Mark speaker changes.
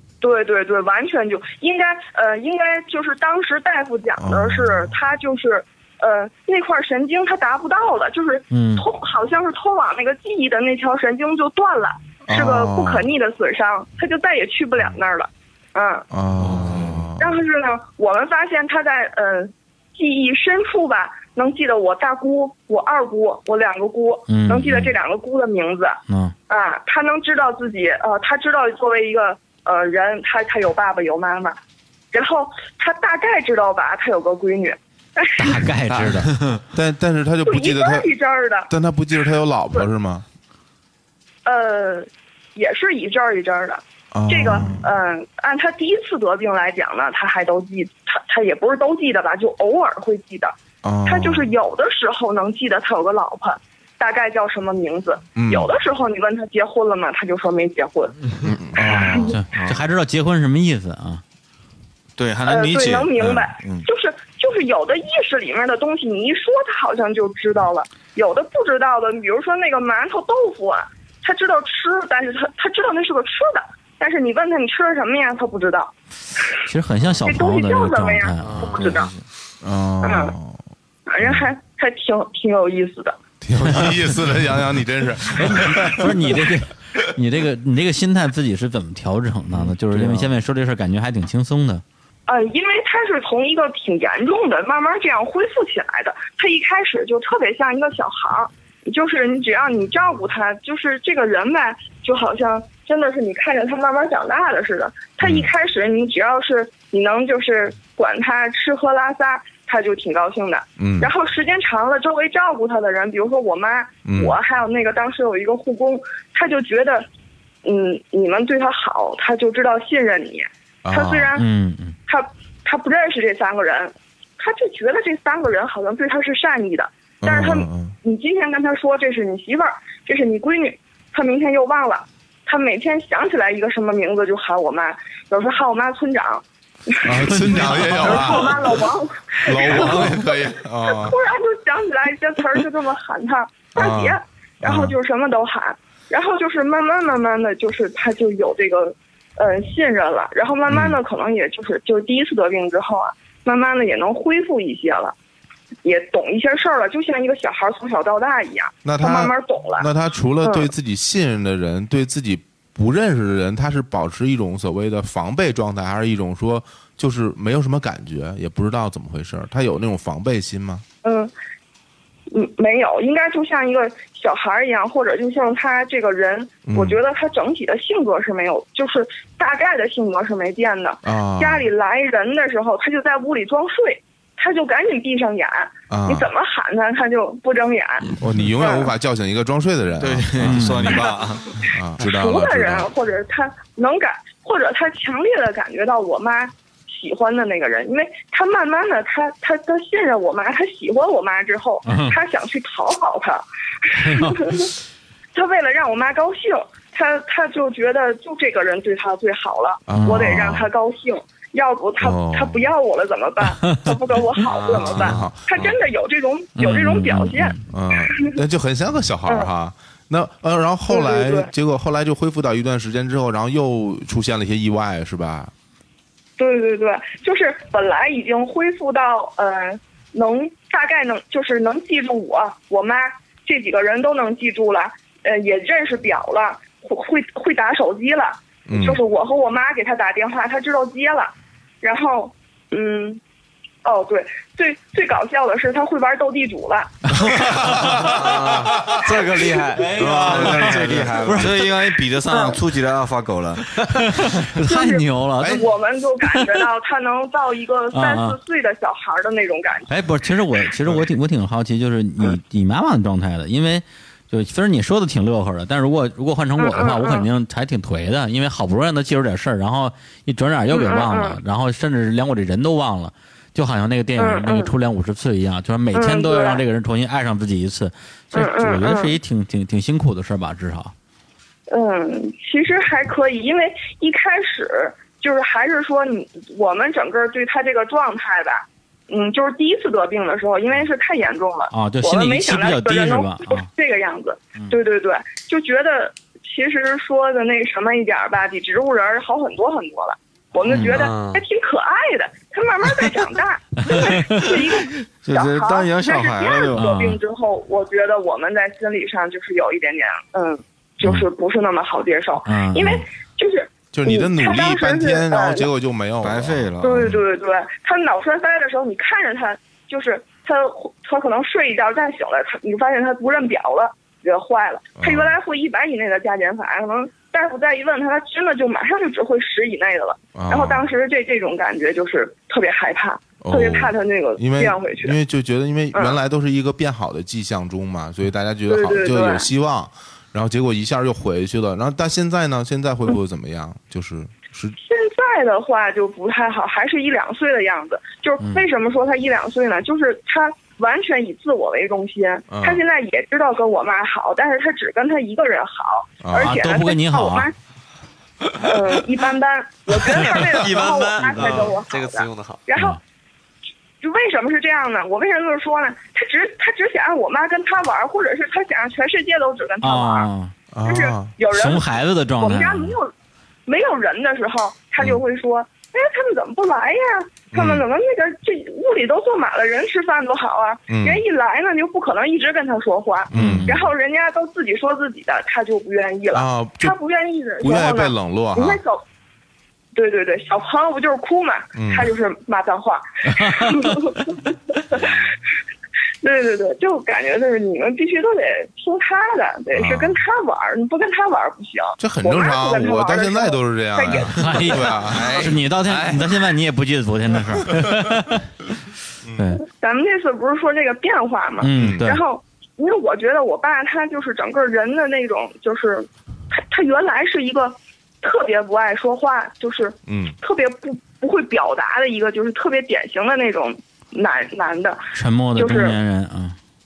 Speaker 1: 对对对，完全就应该呃，应该就是当时大夫讲的是、
Speaker 2: 哦
Speaker 1: 他就是呃那块神经他达不到了，就是
Speaker 3: 嗯
Speaker 1: 通、好像是通往那个记忆的那条神经就断了，是个不
Speaker 2: 哦
Speaker 1: 可逆的损伤，他就再也去不了那儿了。嗯，
Speaker 2: 哦，
Speaker 1: 但是呢，我们发现他在呃记忆深处吧，能记得我大姑、我二姑、我两个姑，
Speaker 3: 嗯
Speaker 1: 能记得这两个姑的名字。
Speaker 3: 嗯
Speaker 1: 啊，他能知道自己，呃，他知道作为一个呃人，他他有爸爸有妈妈，然后他大概知道吧，他有个闺女， 但是
Speaker 3: 大概知 道。
Speaker 2: 但但是他就
Speaker 1: 就
Speaker 2: 不
Speaker 1: 一
Speaker 2: 记得
Speaker 1: 阵
Speaker 2: 他
Speaker 1: 儿，一阵儿的，
Speaker 2: 但他不记得他有老婆是吗？
Speaker 1: 呃，也是一阵儿一阵儿的。
Speaker 2: 哦
Speaker 1: 这个，嗯、按他第一次得病来讲呢，他还都记，他他也不是都记得吧，就偶尔会记得。
Speaker 2: 哦
Speaker 1: 他就是有的时候能记得他有个老婆，大概叫什么名字。
Speaker 2: 嗯
Speaker 1: 有的时候你问他结婚了吗，他就说没结婚。
Speaker 3: 哦，这这还知道结婚什么意思啊？
Speaker 4: 对，还
Speaker 1: 呃，对，能明白，
Speaker 4: 嗯
Speaker 1: 就是就是有的意识里面的东西，你一说他好像就知道了；有的不知道的，比如说那个馒头豆腐啊，他知道吃，但是他他知道那是个吃的，但是你问他你吃了什么呀，他不知道，
Speaker 3: 其实很像小朋友的这个状态
Speaker 1: 他
Speaker 3: 啊。
Speaker 1: 不知道，
Speaker 2: 哦，
Speaker 1: 嗯，反正还还挺挺有意思的。
Speaker 2: 挺有意思的，杨洋你真是，
Speaker 3: 不是你这个你这个你这个心态自己是怎么调整的呢？就是因为现在说这事儿感觉还挺轻松的，
Speaker 1: 呃，因为他是从一个挺严重的慢慢这样恢复起来的。他一开始就特别像一个小孩儿，就是你只要你照顾他，就是这个人呗，就好像真的是你看着他慢慢长大的似的。他一开始你只要是你能就是管他吃喝拉撒，他就挺高兴的。
Speaker 2: 嗯
Speaker 1: 然后时间长了，周围照顾他的人，比如说我妈，
Speaker 2: 嗯
Speaker 1: 我还有那个当时有一个护工，他就觉得，嗯，你们对他好，他就知道信任你。他虽然、
Speaker 3: 嗯嗯
Speaker 1: 他他不认识这三个人，他就觉得这三个人好像对他是善意的，但是他，你今天跟他说这是你媳妇儿，这是你闺女，他明天又忘了，他每天想起来一个什么名字就喊我妈，有时候喊我妈村长，
Speaker 2: 啊，村长也有啊，
Speaker 1: 老王，
Speaker 2: 老王也可 以啊
Speaker 1: 突，然就想起来一些词儿，就这么喊他大 姐
Speaker 2: 啊，
Speaker 1: 然后就什么都喊，然后就是慢慢慢慢的就是他就有这个呃信任了，然后慢慢的可能也就是就是第一次得病之后啊，慢慢的也能恢复一些了，也懂一些事儿了，就像一个小孩从小到大一样，
Speaker 2: 那
Speaker 1: 他
Speaker 2: 他
Speaker 1: 慢慢懂了。
Speaker 2: 那他除了对
Speaker 1: 嗯
Speaker 2: 自己信任的人，对自己不认识的人，他是保持一种所谓的防备状态，还是一种说就是没有什么感觉，也不知道怎么回事儿？他有那种防备心吗？
Speaker 1: 嗯，嗯，没有，应该就像一个小孩儿一样，或者就像他这个人，
Speaker 2: 嗯
Speaker 1: 我觉得他整体的性格是没有，就是大概的性格是没变的。
Speaker 2: 啊
Speaker 1: 家里来人的时候，他就在屋里装睡，他就赶紧闭上眼，
Speaker 2: 啊
Speaker 1: 你怎么喊他，他就不睁眼。
Speaker 2: 哦，你永
Speaker 1: 啊
Speaker 2: 远无法叫醒一个装睡的人、啊。对，
Speaker 4: 嗯说你爸
Speaker 2: 啊，知道
Speaker 1: 熟
Speaker 2: 了，
Speaker 1: 的
Speaker 2: 知
Speaker 1: 人
Speaker 2: 道了。，
Speaker 1: 或者他能感，或者他强烈的感觉到我妈喜欢的那个人，因为他慢慢的，他他他信任我妈，他喜欢我妈之后
Speaker 5: 嗯，
Speaker 1: 他想去讨好她，
Speaker 2: 嗯
Speaker 1: 他为了让我妈高兴，他他就觉得就这个人对他最好了，
Speaker 2: 啊
Speaker 5: 哦
Speaker 1: 我得让他高兴。要不他、
Speaker 5: 哦
Speaker 1: 他不要我了怎么办？他不跟我好了怎么办？
Speaker 2: 啊
Speaker 1: 他真的有这种有这种表现，
Speaker 2: 嗯，那就很像个小孩儿哈。那呃，然后后来
Speaker 1: 嗯对对对
Speaker 2: 结果后来就恢复到一段时间之后，然后又出现了一些意外，是吧？
Speaker 1: 对对对，就是本来已经恢复到呃，能大概能就是能记住我、我妈这几个人都能记住了，呃，也认识表了，会会会打手机了，
Speaker 5: 嗯
Speaker 1: 就是我和我妈给他打电话，他知道接了，然后嗯，哦对，最最搞笑的是他会玩斗地主了，
Speaker 6: 啊这个厉害，
Speaker 4: 是吧？
Speaker 6: 这个厉害了
Speaker 4: 不 是，这应该比得上初级的阿尔法狗了，太
Speaker 3: 牛了
Speaker 1: 我们就感觉到他能到一个三
Speaker 3: 哎啊
Speaker 1: 四岁的小孩儿的那种感觉。
Speaker 3: 哎，不是，其实我其实我挺我挺好奇，就是
Speaker 1: 嗯
Speaker 3: 你你妈妈的状态的，因为就虽然你说的挺乐呵的，但如果如果换成我的话，
Speaker 1: 嗯嗯嗯
Speaker 3: 我肯定还挺颓的，因为好不容易能记住点事儿，然后一转眼又给忘
Speaker 1: 嗯
Speaker 3: 了，
Speaker 1: 嗯嗯
Speaker 3: 然后甚至连我这人都忘了，就好像那个电影、
Speaker 1: 嗯嗯
Speaker 3: 那个《初恋五十次》一样，就是每天都要让这个人重新爱上自己一次，所以
Speaker 1: 嗯嗯
Speaker 3: 我觉得
Speaker 1: 嗯
Speaker 3: 是一挺挺挺辛苦的事儿吧，至少。
Speaker 1: 嗯，其实还可以，因为一开始就是还是说你我们整个对他这个状态吧，嗯，就是第一次得病的时候，因为是太严重了
Speaker 3: 啊就
Speaker 1: 我
Speaker 3: 心理
Speaker 1: 们没
Speaker 3: 预期
Speaker 1: 想到
Speaker 3: 比较
Speaker 1: 有个
Speaker 3: 低
Speaker 1: 人
Speaker 3: 是
Speaker 1: 能
Speaker 3: 吧啊
Speaker 1: 这个样子，对对对，就觉得其实说的那什么一点儿吧，比植物人儿好很多很多了。我们就觉得
Speaker 4: 嗯啊
Speaker 1: 还挺可爱的，他慢慢在长 大，是一个
Speaker 4: 这
Speaker 1: 小孩
Speaker 4: 这
Speaker 1: 儿。
Speaker 4: 当养小
Speaker 1: 但是
Speaker 4: 孩
Speaker 1: 第
Speaker 4: 了
Speaker 1: 二
Speaker 4: 就
Speaker 1: 次得病之后，我觉得我们在心理上就是有一点点，嗯，就是不是那么好接受，
Speaker 2: 嗯
Speaker 1: 因为就是
Speaker 2: 就是你的努
Speaker 1: 他
Speaker 2: 力
Speaker 1: 当时
Speaker 2: 半
Speaker 1: 是
Speaker 2: 天，然后
Speaker 1: 呃
Speaker 2: 结果就没有，白费了
Speaker 1: 对对对对，他脑栓塞的时候，你看着他，就是他他可能睡一觉，但醒了，他你发现他不认表了，觉得坏了。他原来会一百以内的加减法，可能大夫再一问他，他真的就马上就只会十以内的了。
Speaker 2: 啊
Speaker 1: 然后当时这这种感觉就是特别害怕，特别怕他那个
Speaker 2: 因为
Speaker 1: 变回去
Speaker 2: 因。为就觉得，因为
Speaker 1: 嗯
Speaker 2: 原来都是一个变好的迹象中嘛，所以大家觉得好
Speaker 1: 对对
Speaker 2: 就
Speaker 1: 对
Speaker 2: 有希望，然后结果一下又回去了，然后但现在呢？现在恢复得怎么样？就是是
Speaker 1: 现在的话就不太好，还是一两岁的样子。就是
Speaker 2: 嗯
Speaker 1: 为什么说他一两岁呢？就是他完全以自我为中心。
Speaker 3: 嗯
Speaker 1: 他现在也知道跟我妈好，但是他只跟他一个人好，
Speaker 3: 啊
Speaker 1: 而且呢
Speaker 3: 都不跟你好啊。
Speaker 1: 他靠我妈呃，一般般。我觉得他为 了
Speaker 6: 一
Speaker 1: 讨好
Speaker 6: 般
Speaker 1: 我
Speaker 6: 般
Speaker 1: 妈才跟我好
Speaker 6: 啊，这个词用的好。
Speaker 1: 然后，
Speaker 3: 嗯
Speaker 1: 就为什么是这样呢？我为什么就是说呢？他只他只想让我妈跟他玩，或者是他想让全世界都只跟他玩。
Speaker 3: 啊，
Speaker 1: 就是有人
Speaker 3: 熊孩子
Speaker 2: 啊
Speaker 3: 的状态，啊
Speaker 1: 我们家没有没有人的时候，他就会说：“哎，他们怎么不来呀？
Speaker 2: 嗯
Speaker 1: 他们怎么那个这屋里都坐满了人吃饭多好啊？
Speaker 7: 嗯
Speaker 1: 人一来呢，你就不可能一直跟他说话。
Speaker 2: 嗯
Speaker 1: 然后人家都自己说自己的，他就不愿意了。
Speaker 2: 啊就
Speaker 1: 他不愿意的，
Speaker 2: 不愿意
Speaker 1: 然后呢
Speaker 2: 被冷落
Speaker 1: 你
Speaker 2: 哈
Speaker 1: 看小，对对对，小朋友不就是哭嘛？
Speaker 2: 嗯
Speaker 1: 他就是骂 脏话。对对对，就感觉就是你们必须都得听他的，得是跟他玩儿，你不跟他玩儿不行。
Speaker 2: 啊这很正常
Speaker 1: 我妈不跟他
Speaker 2: 我
Speaker 1: 玩儿
Speaker 2: 到
Speaker 1: 的
Speaker 2: 现
Speaker 1: 时
Speaker 2: 在
Speaker 1: 候
Speaker 2: 都是这样
Speaker 1: 她也
Speaker 2: 呀对吧哎
Speaker 3: 是你到现你到现在你也不记得昨天的事 儿，
Speaker 2: 嗯
Speaker 3: 对，
Speaker 1: 咱们这次不是说这个变化嘛，
Speaker 3: 嗯对
Speaker 1: 然后因为我觉得我爸他就是整个人的那种，就是他他原来是一个特别不爱说话，就是
Speaker 2: 嗯
Speaker 1: 特别不不会表达的一个，就是特别典型的那种男男的，
Speaker 3: 沉默的
Speaker 1: 就
Speaker 3: 中
Speaker 1: 是
Speaker 3: 年人啊，